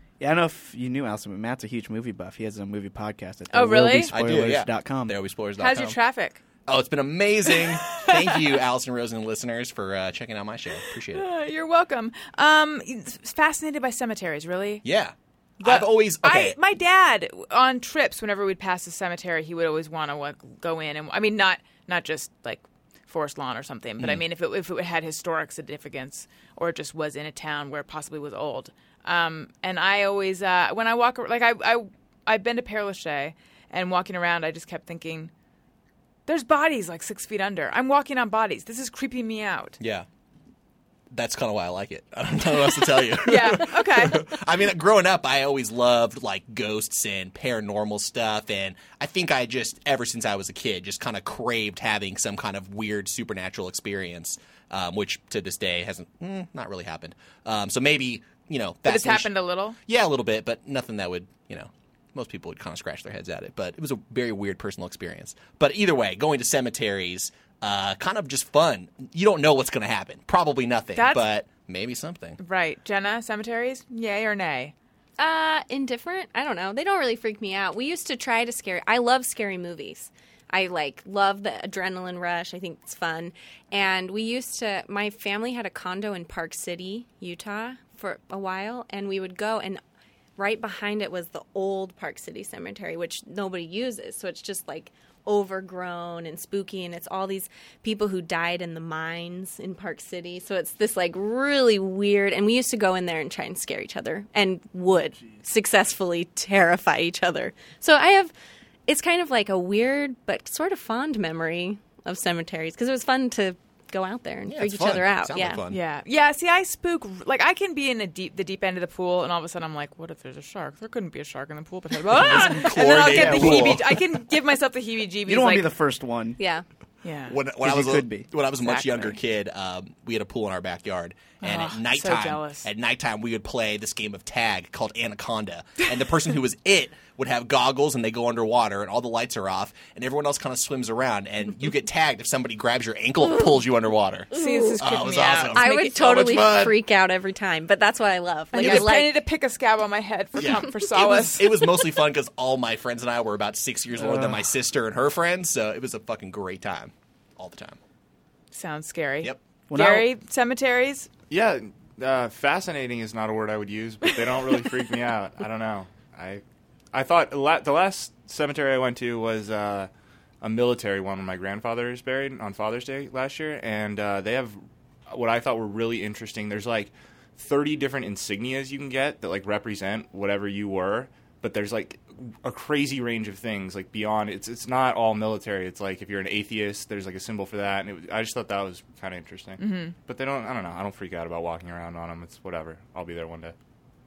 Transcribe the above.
Yeah, I don't know if you knew Allison, but Matt's a huge movie buff. He has a movie podcast at Oh, really? I do. Yeah. com. There we spoilers. How's your traffic? Oh, it's been amazing. Thank you, Allison Rosen and listeners, for uh, checking out my show. Appreciate it. Uh, you're welcome. Um, s- fascinated by cemeteries, really. Yeah. I've always. Okay. I my dad on trips whenever we'd pass the cemetery, he would always want to like, go in and I mean not not just like Forest Lawn or something, Mm. but I mean if it if it had historic significance or just was in a town where it possibly was old. Um, and I always uh, when I walk ar- like I I I've been to Père Lachaise and walking around, I just kept thinking. There's bodies like six feet under. I'm walking on bodies. This is creeping me out. yeah. that's kind of why I like it. I don't know what else to tell you. Yeah. Okay. I mean, growing up, I always loved like ghosts and paranormal stuff, and I think I just ever since I was a kid just kind of craved having some kind of weird supernatural experience, um, which to this day hasn't mm, not really happened. Um, so maybe you know But it's fascination- happened a little. yeah, a little bit, but nothing that would, you know, most people would kind of scratch their heads at it. But it was a very weird personal experience. But either way, going to cemeteries, uh, kind of just fun. You don't know what's going to happen. Probably nothing, That's- but maybe something. Right. Jenna, cemeteries? Yay or nay? Uh, indifferent. I don't know. They don't really freak me out. We used to try to scare. I love scary movies. I like love the adrenaline rush. I think it's fun. And we used to. My family had a condo in Park City, Utah, for a while, and we would go and right behind it was the old Park City Cemetery, which nobody uses. So it's just like overgrown and spooky, and it's all these people who died in the mines in Park City. So it's this like really weird. And we used to go in there and try and scare each other, and would successfully terrify each other. So I have, it's kind of like a weird but sort of fond memory of cemeteries because it was fun to go out there and Yeah, freak it's each fun. other out. Sounds yeah. like fun. Yeah. Yeah. See, I spook. Like, I can be in a deep, the deep end of the pool, and all of a sudden I'm like, what if there's a shark? There couldn't be a shark in the pool, but ah! and then I'll get the chlorinated heebie. pool. I can give myself the heebie-jeebies. You don't want like, to be the first one. Yeah. Yeah. When, when I 'Cause was you a, could be. when I was a much Exactly. younger kid, um, we had a pool in our backyard, and Ugh, at so nighttime, jealous. at nighttime we would play this game of tag called Anaconda, and the person who was it would have goggles and they go underwater, and all the lights are off, and everyone else kind of swims around, and you get tagged if somebody grabs your ankle and pulls you underwater. See, this is Oh, it kicking was me out. awesome. It's I making- would totally fun. freak out every time, but that's what I love. I Like need, I to, I like need to pick a scab on my head for, com- for solace. It was, it was mostly fun because all my friends and I were about six years older than my sister and her friends, so it was a fucking great time, all the time. Sounds scary. Yep. When I- Gary, cemeteries? Yeah, uh, fascinating is not a word I would use, but they don't really freak me out. I don't know. I I thought la- the last cemetery I went to was uh, a military one when my grandfather was buried on Father's Day last year, and uh, they have what I thought were really interesting. There's like 30 different insignias you can get that like represent whatever you were, but there's like a crazy range of things like beyond it's it's not all military it's like if you're an atheist there's like a symbol for that and it, was- i just thought that was kind of interesting but they don't i don't know i don't freak out about walking around on them it's whatever i'll be there one day